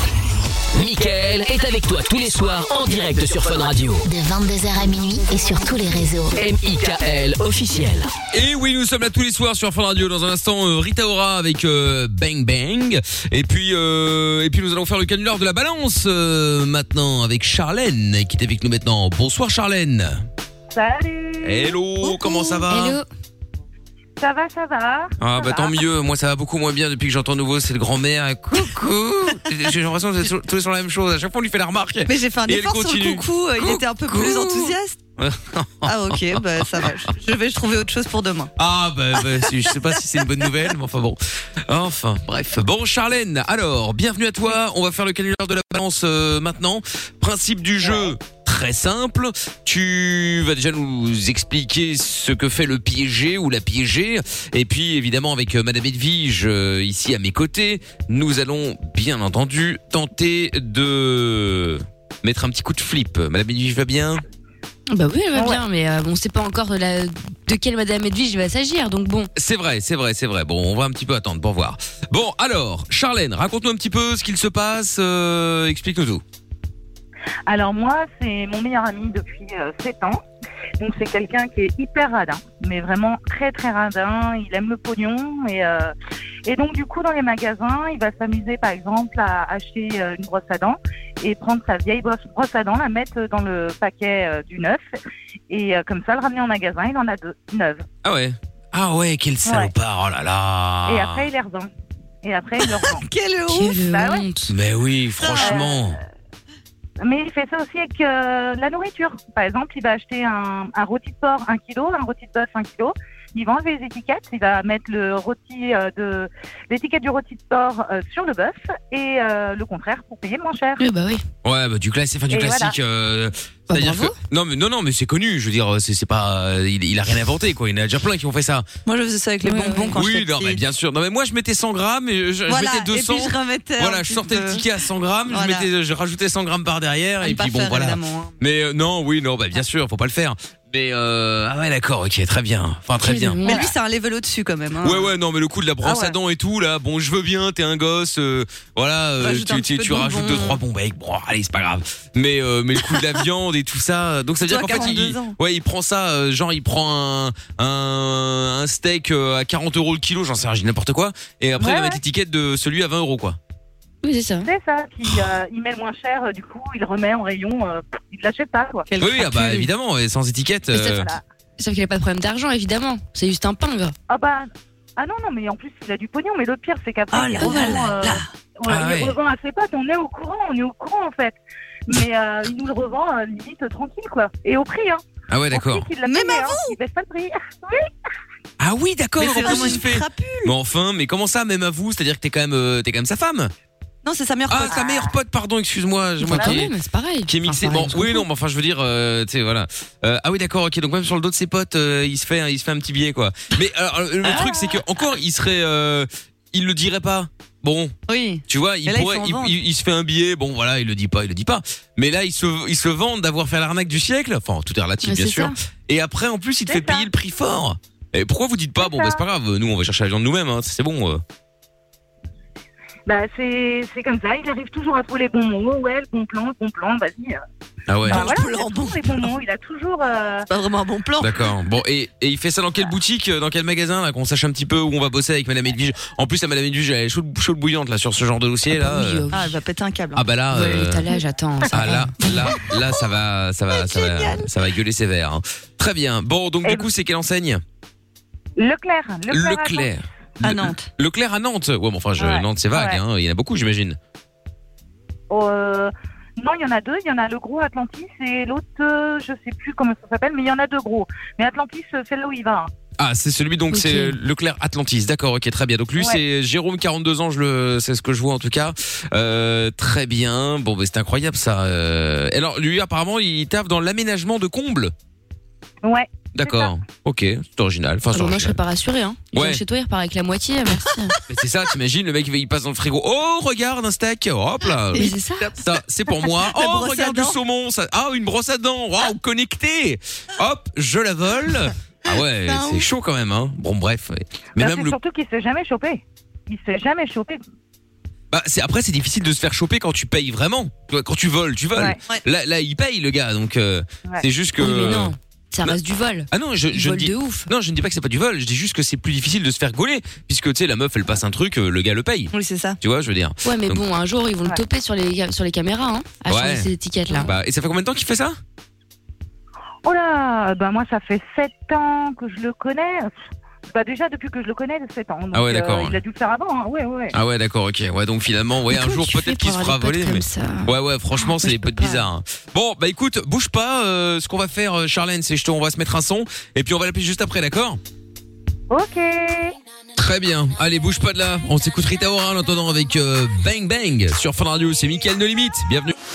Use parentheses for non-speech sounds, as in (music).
Mickaël est avec toi tous les soirs en direct sur Fun Radio. De 22h à minuit et sur tous les réseaux. M.I.K.L. officiel. Et oui, nous sommes là tous les soirs sur Fun Radio. Dans un instant, euh, Rita Ora avec euh, Bang Bang. Et puis, euh, et puis nous allons faire le canular de la balance euh, maintenant avec Charlène qui est avec nous maintenant. Bonsoir Charlène. Salut, Hello, comment ça va Hello. ça va, ça va Ah bah Ça va. tant mieux, moi ça va beaucoup moins bien depuis que j'entends nouveau, c'est le grand-mère. (laughs) Coucou J'ai l'impression que vous êtes sur- tous les sur la même chose, à chaque fois on lui fait la remarque. Mais j'ai fait un Et elle effort sur continue. le coucou. euh, Il était un peu plus Coucou. enthousiaste. (laughs) Ah, ok, bah ça va. Je vais trouver autre chose pour demain. Ah bah, bah, si- je sais pas si c'est une bonne nouvelle, mais enfin bon. Enfin bref. Bon Charlène, alors bienvenue à toi, on va faire le canular de la balance euh, maintenant. Principe du jeu très simple, tu vas déjà nous expliquer ce que fait le piégé ou la piégée et puis évidemment avec euh, Madame Edwige euh, ici à mes côtés, nous allons bien entendu tenter de mettre un petit coup de flip. Madame Edwige va bien Bah oui, elle va Ouais. bien, mais euh, on sait pas encore de, la- de quelle Madame Edwige il va s'agir, donc bon. C'est vrai, c'est vrai, c'est vrai. Bon, on va un petit peu attendre pour voir. Bon, alors, Charlène, raconte-nous un petit peu ce qu'il se passe. euh, Explique-nous tout. Alors moi, c'est mon meilleur ami depuis euh, 7 ans. Donc c'est quelqu'un qui est hyper radin, mais vraiment très très radin. Il aime le pognon et, euh, et donc du coup dans les magasins, il va s'amuser par exemple à acheter euh, une brosse à dents et prendre sa vieille brosse, brosse à dents, la mettre dans le paquet euh, du neuf et euh, comme ça le ramener en magasin, il en a deux neuves. Ah ouais Ah ouais, quel salopard, oh là là. Et après, il les revend. Et après, il leur vend. Quelle honte Bah ouais. Mais oui, franchement. Mais il fait ça aussi avec euh, la nourriture. Par exemple, il va acheter un, un rôti de porc 1 kg, un rôti de bœuf 1 kg. Il va enlever les étiquettes, il va mettre le rôti euh, de l'étiquette du rôti de porc euh, sur le bœuf et euh, le contraire pour payer moins cher. bah oui. Ouais, bah du classique, enfin du Euh. Et Bah, classique. euh, C'est-à-dire que non, mais non, non, mais c'est connu. Je veux dire, c'est c'est pas, euh, il, il a rien inventé quoi. Il y en a déjà plein qui ont fait ça. Moi, je faisais ça avec les bonbons quand oui, j'étais non, mais petite. bien sûr. Non, mais moi je mettais 100 grammes, et je, je Voilà, mettais 200. et puis je remettais un voilà, je petit sortais le peu. ticket à 100 grammes, Voilà. je mettais, je rajoutais 100 grammes par derrière, À et ne pas puis bon faire, voilà. évidemment, hein. Mais euh, non, oui, non, bah bien sûr, faut pas le faire. Mais euh, ah ouais, d'accord, ok, très bien, enfin très bien. Mais lui, c'est un level au-dessus quand même. hein. Ouais ouais non mais le coup de la brosse Ah ouais. à dents et tout là bon je veux bien t'es un gosse euh, voilà euh, Rajoute un tu, petit tu, peu tu de rajoutes bonbons. deux trois bons avec bon allez c'est pas grave mais euh, mais le coup de la viande et tout ça euh, donc ça veut dire Toi, qu'en fait il, 42 ans. ouais il prend ça euh, genre il prend un un, un steak euh, à 40 euros le kilo j'en sais rien je dis n'importe quoi et après il va Ouais, mettre ouais. l'étiquette de celui à 20 euros quoi Oui, c'est ça. hein. C'est ça, puis euh, il met le moins cher, euh, du coup, il remet en rayon, euh, il ne l'achète pas, quoi. Quel oui oui, ah bah crapule. évidemment ouais, sans étiquette Mais ça, euh, Voilà. Sauf qu'il a pas de problème d'argent, évidemment. C'est juste un pingre. Ah bah, ah non, non, mais en plus, il a du pognon, mais le pire, c'est qu'après, Oh il là revend, là euh, là. ouais, Ah il ouais. revend à ses potes, on est au courant, on est au courant, en fait. Mais euh, il nous le revend, euh, limite, tranquille, quoi. Et au prix, hein. ah ouais Au d'accord prix qu'il l'a Même payé, à hein. Il baisse pas le prix. (laughs) ah oui d'accord Mais en c'est plus, vraiment il se une fait- crapule. mais enfin mais comment ça même à vous c'est à dire que t'es quand même euh, t'es quand même sa femme Non, c'est sa meilleure bah ah pote. sa meilleure pote pardon excuse-moi je Enfin, moi quand qui même, c'est pareil. qui est mixé. Enfin, Bon, pareil, on oui, s'en non, mais enfin, je veux dire, euh, tu sais, voilà. Euh, ah oui, d'accord, ok. Donc même sur le dos de ses potes, euh, il se fait, un- il se fait un petit billet, quoi. Mais euh, alors, le truc, c'est que encore, il serait, euh, il le dirait pas. Bon, Oui. tu vois, il Mais là, ils pourrait, sont en il, vente. il- il se fait un billet. Bon, voilà, il le dit pas, il le dit pas. Mais là, il se, il se vante d'avoir fait l'arnaque du siècle. Enfin, tout est relatif, Mais bien c'est sûr. Et après, en plus, il te C'est fait ça. payer le prix fort. Et pourquoi vous dites pas, bon, ça. bah, c'est pas grave, nous, on va chercher la viande nous-mêmes, hein, c'est bon. euh. Bah, c'est c'est comme ça, il arrive toujours à trouver les bons mots. Ouais, le bon plan, le bon plan, vas-y. Ah ouais. Bah, voilà, plan, il a toujours bon les bons mots, il a toujours. euh, C'est pas vraiment un bon plan. (laughs) D'accord. Bon, et, et il fait ça dans quelle boutique, euh, dans quel magasin, là, qu'on sache un petit peu où on va bosser avec Madame Edwige. En plus, la Madame Edwige, elle est chaude, chaude bouillante, là, sur ce genre de dossier, là. fout. euh. Oui, Ah, oh. elle va péter un câble. Ah, bah là, euh, euh, ouais, l'étalage, attends. ça ah va. là, là, là, ça va, ça va, ça va, ça va gueuler sévère. hein. Très bien. Bon, donc, Eh du ben. coup, c'est quelle enseigne? Leclerc. Leclerc. à Leclerc. À Le- Nantes. Leclerc à Nantes. Ouais, bon, enfin, je, Ouais. Nantes, c'est vague, Ouais. hein. Il y en a beaucoup, j'imagine. Nantes. Euh, non, il y en a deux. Il y en a le gros Atlantis et l'autre, euh, je sais plus comment ça s'appelle, mais il y en a deux gros. Mais Atlantis, euh, c'est là où il va. hein. Ah, c'est celui, donc, Ok. c'est euh, Leclerc Atlantis. D'accord, ok, très bien. Donc, lui, Ouais. c'est Jérôme, 42 ans, je le, c'est ce que je vois, en tout cas. Euh, très bien. Bon, bah, c'est incroyable, ça. Euh, alors, lui, apparemment, il tape dans l'aménagement de combles. Ouais. D'accord. Ok, c'est original. Enfin, Ah c'est bon, moi, je serais original. pas rassurée. Hein. Il Ouais. vient chez toi, il repart avec la (laughs) moitié. Merci. Mais c'est ça, t'imagines, le mec, il passe dans le frigo. Oh, regarde, un steak. Hop là. Mais c'est ça. Ça, c'est pour moi. La Oh, brosse à regarde du dents. saumon. Ça... Ah, une brosse à dents. Waouh, connecté. Hop, je la vole. Ah ouais, Ah c'est oui. chaud quand même. Hein. Bon, bref. ouais. Mais Bah, même c'est le. surtout qu'il s'est jamais chopé. Il s'est jamais chopé. Bah, c'est après, c'est difficile de se faire choper quand tu payes vraiment. Tu vois, Quand tu voles, tu voles. Ouais. Ouais. Là, là, il paye le gars. Donc, euh, Ouais. c'est juste que. Euh, Oui, mais non, ça Non. reste du vol. Ah non, je, Du je ne vol dis. de ouf. Non, je ne dis pas que c'est pas du vol. Je dis juste que c'est plus difficile de se faire gauler puisque tu sais, la meuf, elle passe un truc, euh, le gars le paye. Oui, c'est ça. Tu vois, je veux dire. Ouais, mais Donc- bon, un jour, ils vont le Ouais. toper sur les, sur les caméras, hein, à Ouais. changer ces étiquettes-là. Bah, et ça fait combien de temps qu'il fait ça Oh là, bah moi ça fait 7 ans que je le connais. Bah déjà depuis que je le connais, de 7 ans. Donc, Ah ouais, d'accord, euh, il a dû le faire avant, hein. ouais, ouais. Ah ouais, d'accord, ok. Ouais, donc finalement, ouais, Mais un comment jour tu fais peut-être pour qu'il se avoir fera des voler. potes comme mais- ça Ah, Ouais, ouais, franchement, c'est je des peux potes pas. bizarres. hein. Bon, bah écoute, bouge pas. euh, ce qu'on va faire, euh, Charlène, c'est je te, on va se mettre un son et puis on va l'appeler juste après, d'accord Ok. Très bien. Allez, bouge pas de là. On s'écoute Rita Ora en attendant avec euh, Bang Bang sur Fun Radio. C'est Mickaël No Limite. Bienvenue.